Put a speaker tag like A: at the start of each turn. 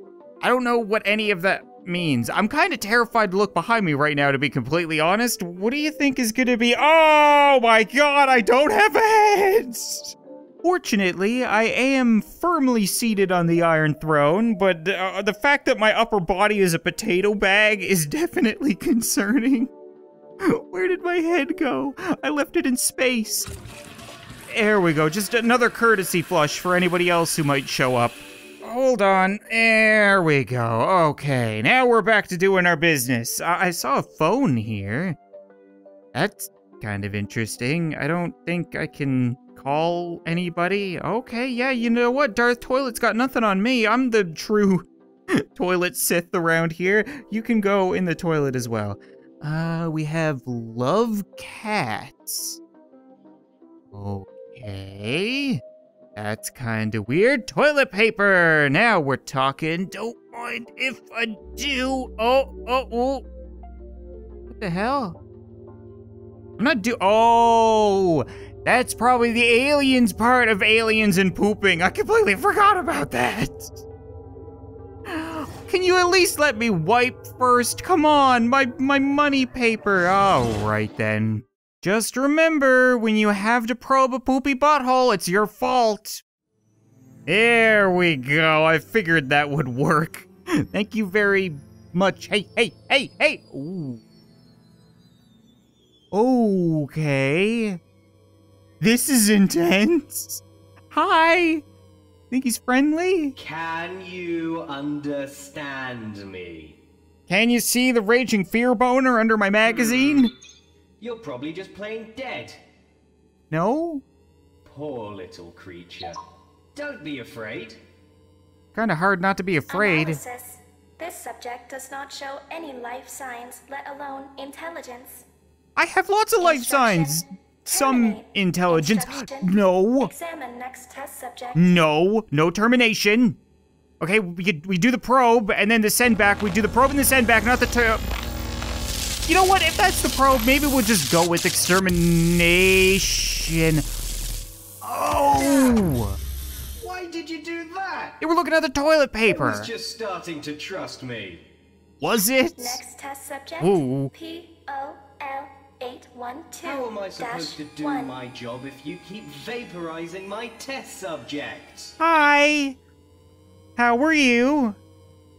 A: I don't know what any of that means. I'm kind of terrified to look behind me right now, to be completely honest. What do you think is gonna be? Oh my god, I don't have a head! Fortunately, I am firmly seated on the Iron Throne, but uh, the fact that my upper body is a potato bag is definitely concerning. Where did my head go? I left it in space. There we go. Just another courtesy flush for anybody else who might show up. Hold on. There we go. Okay, now we're back to doing our business. I, I saw a phone here. That's kind of interesting. I don't think I can call anybody. Okay, yeah, you know what? Darth Toilet's got nothing on me. I'm the true toilet Sith around here. You can go in the toilet as well. Uh, we have love cats. Okay. That's kind of weird. Toilet paper. Now we're talking. Don't mind if I do. Oh, oh, oh. What the hell? I'm not do. Oh, that's probably the aliens part of aliens and pooping. I completely forgot about that. Can you at least let me wipe first? Come on, my my money paper. All right then. Just remember, when you have to probe a poopy butthole, it's your fault. There we go. I figured that would work. Thank you very much. Hey, hey, hey, hey. Ooh. Okay. This is intense. Hi. Think he's friendly?
B: Can you understand me?
A: Can you see the raging fear boner under my magazine? Hmm.
B: You're probably just plain dead.
A: No?
B: Poor little creature. Don't be afraid.
A: Kinda hard not to be afraid.
C: Analysis. This subject does not show any life signs, let alone intelligence.
A: I have lots of life
C: Instruction.
A: signs. Some intelligence. No.
C: Examine next test subject.
A: No. No termination. Okay, we, we do the probe and then the send back. We do the probe and the send back, not the ter- You know what? If that's the probe, maybe we'll just go with extermination. Oh! oh!
B: Why did you do that?
A: You were looking at the toilet
B: I
A: paper.
B: was just starting to trust me.
A: Was it?
C: Next test subject.
A: Ooh.
C: P O L eight one two.
B: How am I supposed to do
C: one.
B: my job if you keep vaporizing my test subjects?
A: Hi. How are you?